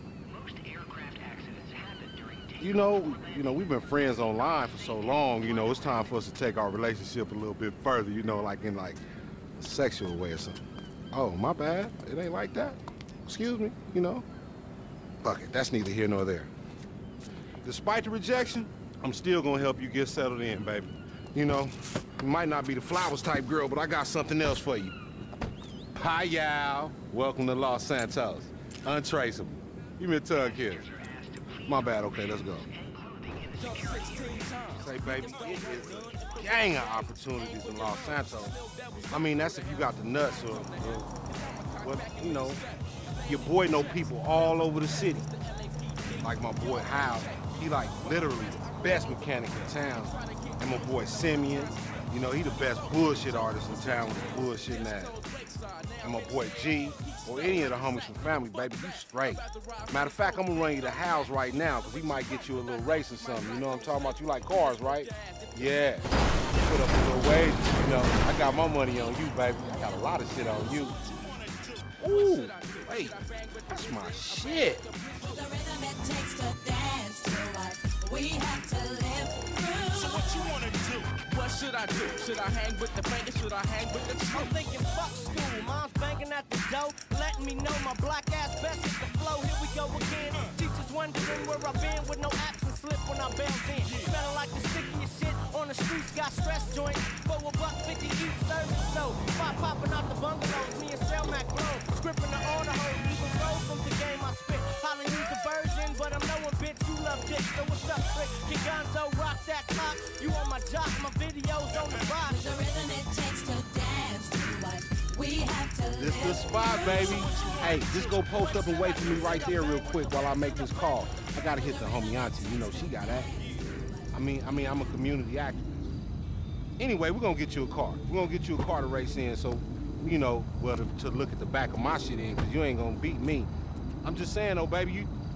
Most aircraft accidents happen during You know, you know, we've been friends online for so long. You know, it's time for us to take our relationship a little bit further. You know, like in like a sexual way or something. Oh, my bad. It ain't like that. Excuse me. You know. Fuck it. That's neither here nor there. Despite the rejection, I'm still gonna help you get settled in, baby. You know, you might not be the flowers type girl, but I got something else for you. Hi, y'all. Welcome to Los Santos. Untraceable. Give me a tug here. My bad. Okay, let's go. Say, baby, it is a gang of opportunities in Los Santos. I mean, that's if you got the nuts or, or you know, your boy know people all over the city. Like my boy Hao, he like literally the best mechanic in town. And my boy Simeon, you know, he the best bullshit artist in town with the bullshitting ass. And my boy G, or any of the homies from family, baby, you straight. Matter of fact, I'm gonna run you the house right now, because he might get you a little race or something. You know what I'm talking about? You like cars, right? Yeah. Put up a little wages, you know. I got my money on you, baby. I got a lot of shit on you. Ooh, wait, that's my shit. What should I do? Should I hang with the bangers? Should I hang with the I'm thinking fuck school. Mom's banging at the door, letting me know my black ass best is the flow. Here we go again. Teachers wondering where I've been with no absence slip when I bounce in. Smelling like the stickiest shit on the streets. Got stress joints for a buck fifty each service. So pop popping out the bungalows. Me and Selmac blow, scripting the honor hoes. Even rose from the game I So what's up, Rick? Kid Gonzo, rock that clock. You on my jock, my videos on the box. The rhythm it takes to dance to what we have to This live the spot, baby. Hey, just go post up and wait for me right there real quick while I make this call. I gotta hit the homie auntie. You know, she got that. I mean, I mean, I'm a community activist. Anyway, we're gonna get you a car. We're gonna get you a car to race in so, you know, well, to, to look at the back of my shit in, because you ain't gonna beat me. I'm just saying, though, baby, you...